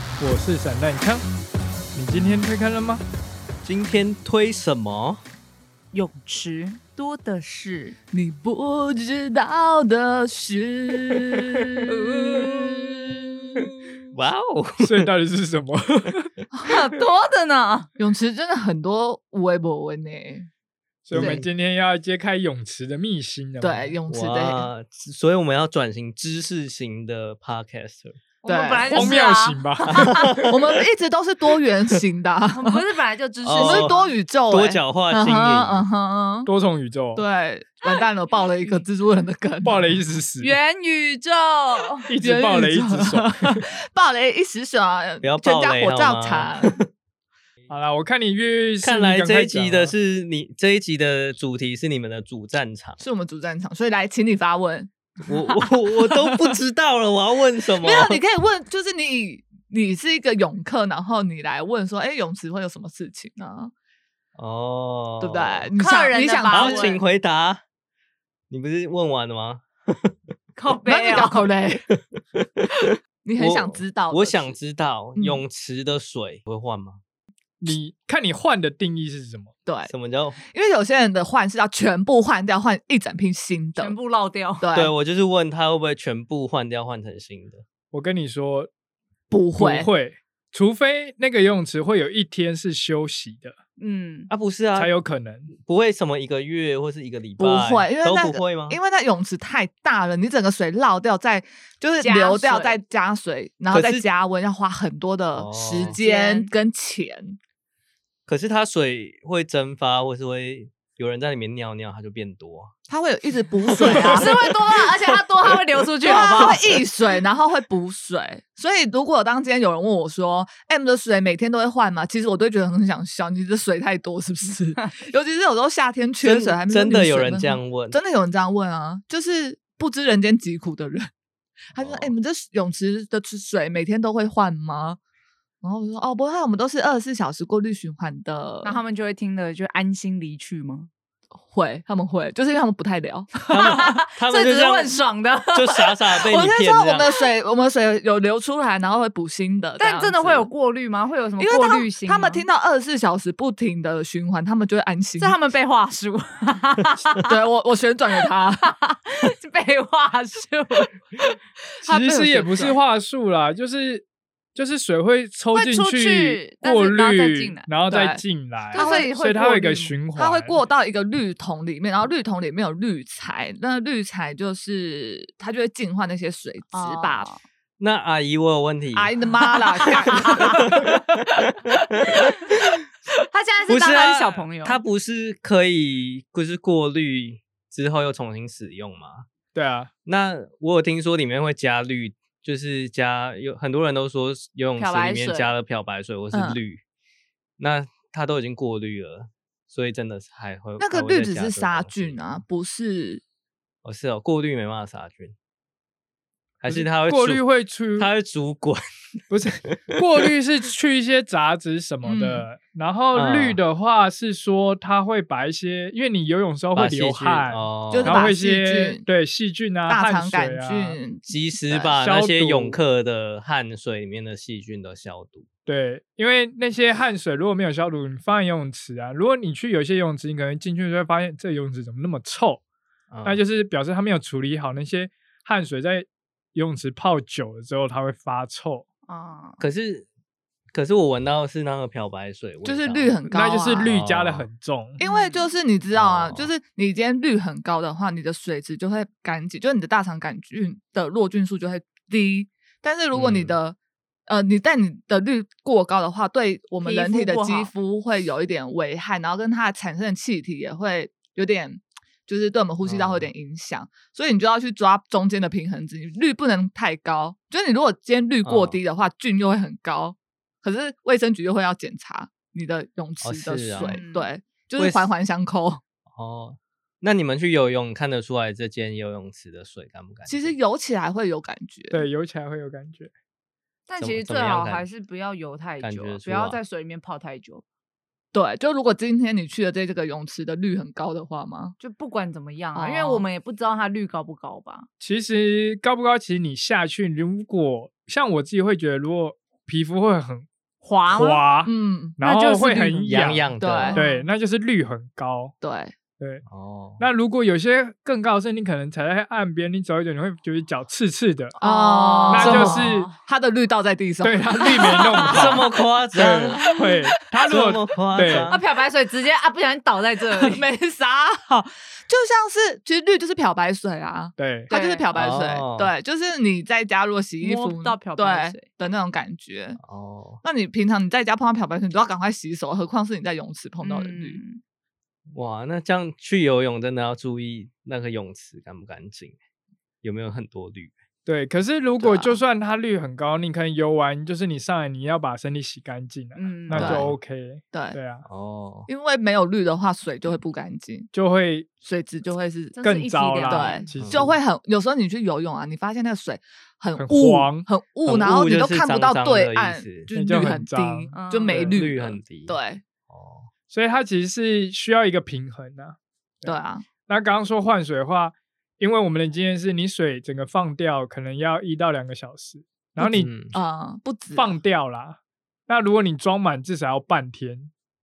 我是散弹枪。你今天推开了吗？今天推什么？泳池多的是。你不知道的 事，哇哦！ 所以到底是什么？啊， 多的呢。泳池真的很多无微不文呢。所以我们对今天要揭开泳池的秘辛了。对，，泳池的，哇！所以我们要转型知识型的 podcaster。我们对本来就荒是谬啊，型 吧？我们一直都是多元型 的啊，我们不是本来就知识我哦们是型，多宇宙欸，多角化嗯经哼嗯营，哼，多重宇宙，，对，完蛋了，爆了一个蜘蛛人的梗，爆了一时屎，元宇宙。一直爆了一直爽。 爆雷一时爽，不要全爆家雷火好照吗常。好啦，我看你跃跃欲试，看来你赶这快一集讲啊的是你这一集的主题是你们的主 战场。是我们主战场，所以来，请你发问。我我我都不知道了，我要问什么？没有，你可以问，就是你以你是一个泳客，然后你来问说，哎，泳池会有什么事情啊？哦，对不对？？你客想人你的想发好，问请回答。你不是问完了吗？ 靠不要背去搞哦，口雷。 你很我想知道的我是想知道嗯泳池的水会换吗？你看你换的定义是什么？对，什么叫？因为有些人的换是要全部换掉，换一整批新的全。部落掉。对，对我就是问他会不会全部换掉，换成新的？我跟你说，不不会，会，除非那个游泳池会有一天是休息的，嗯，啊，不是啊，才有可能。不会什么一个月或是一个礼拜，不会，因为都那不个会吗？因为那泳池太大了，你整个水绕掉，再就是加流掉，水再加水，然后可再是加温，要花很多的哦时时间间跟钱。可是它水会蒸发，或是会有人在里面尿尿，它就变多。它会有一直 补水啊，是会多啊，而且它多，它会流 出去， 对好啊，不它好？会溢水，然后会补水。所以如果当今天有人问我说：“M 的水每天都会换吗？”其实我都会觉得很想笑，你的水太多是不是？ 尤其是有时候夏天缺水，真还没真的有人水这样 问，真的有人这样问啊，就是不知人间疾苦的人，他就说：“哦哎、你们这泳池的水每天都会换吗？”然后我就说：“哦，不会，我们都是二十四小时过滤循环的。”那他们就会听了就安心离去吗？会，他们会，就是因为他们不太聊。 他这们就只这是样问爽的，就傻傻被你我是骗说，我这们样。的水，我们的水有流出来，然后会补新的，这 但样真的会有子。过滤吗？会有什么因为过他滤型吗？他们听到二十四小时不停的循环，他们就会安心。是他们背话术，对我，我旋转给 他，是背话术。它没其有实也旋不是转话术啦，就是就是水会抽会进出去但过是然后再滤进来，然后再对进来，它所以所以会它会有一过个滤循环，它会过到一个绿桶里面，然后绿桶里面有滤材，那滤材就是它就会净化那些水质吧。 哦那阿姨，我有问题，哎你的妈啦！ 干他现在不是是当啊他是小朋友，它不是可以就是过滤之后又重新使用吗？对啊，那我有听说里面会加滤，就是加有很多人都说游泳池漂白里面水加了漂白水或是嗯氯，那它都已经过滤了，所以真的是还会那个还会再滤纸加是这杀东西菌啊，不是哦，是哦，过滤没办法杀菌，还可是它会过煮滤会出，它会煮滚 不是过滤是去一些杂质什么的，然后嗯滤的话是说它会把一些，因为你游泳时候把会细流菌汗，哦，就是然后把会一细些菌对细菌啊、大肠汗杆水啊，菌。及时对把那消些泳毒客的汗水里面的细菌都消毒。对，因为那些汗水如果没有消毒，你放在游泳池啊，如果你去有一些游泳池，你可能进去就会发现这游泳池怎么那么臭，嗯那就是是表示它没有处理好那些汗水在游泳池泡久了之后，它会发臭，啊，可是可是我闻到的是那个漂白水味道，就是氯很高、啊，那就是氯啊加的很重。因为就是你知道啊，哦就是你今天氯很高的话，你的水质就会干净，就是你的大肠杆菌的落菌数就会低。但是如果你嗯的、呃，你但你的氯过高的话，对我们皮人肤体的不肌好肤会有一点危害，然后跟它产生的气体也会有点。就是对我们呼吸道会有嗯点影响，所以你就要去抓中间的平衡值。你氯不能太高，就是你如果今天氯过嗯低的话，菌又会很高。可是卫生局又会要检查你的泳池的是水，啊嗯对，就是为环环相扣。哦。那你们去游泳看得出来这间游泳池的水干不干净？其实游起来会有感觉，对，游起来会有感觉。但怎其么实怎最么样好感还是不要游太感久觉啊，出不要来在水里面泡太久。对，就如果今天你去的这这个泳池的率很高的话吗？就不管怎么样啊，因为哦我们也不知道它率高不高吧。其实高不高，其实你下去，如果像我自己会觉得，如果皮肤会很滑吗滑，嗯，然那后就是会绿很很痒痒，痒对的，对，那就是率很高。对，对，哦，那如果有些更高的是，你可能踩在岸边，你走一走，你会觉得脚刺刺的，哦那这么就是它的绿倒在地上，，对，它力没弄好。这么夸张， 对，会它如这么果夸对啊，张，漂白水直接啊，不小心倒在这 里没啥好，就像是其实绿就是漂白水啊，对它就是漂白水，哦对，就是你在家如果洗衣服摸到漂对白水的那种感觉。哦，那你平常你在家碰到漂白水，你都要赶快洗手，何况是你在泳池碰到的绿。嗯哇，那这样去游泳真的要注意那个泳池干不干净，有没有很多绿？对。可是如果对啊就算它率很高，你可能游完，就是你上来你要把身体洗干净啊，嗯那对就 OK。对，对啊，哦，因为没有绿的话，水就会不干净，就会水质就会是真是一更体糟两啦。面其嗯实就会很有时候你去游泳啊，你发现那个水很很雾黄很雾，很然后雾你就都是看不脏到脏对的意岸思，就那是就绿很很低脏，就没嗯绿绿了很低对哦，所以它其实是需要一个平衡啊。对啊，那刚刚说换水的话，因为我们的经验是你水整个放掉可能要一到两个小时，然后你嗯嗯，不止放掉啦。那如果你装满，至少要半天，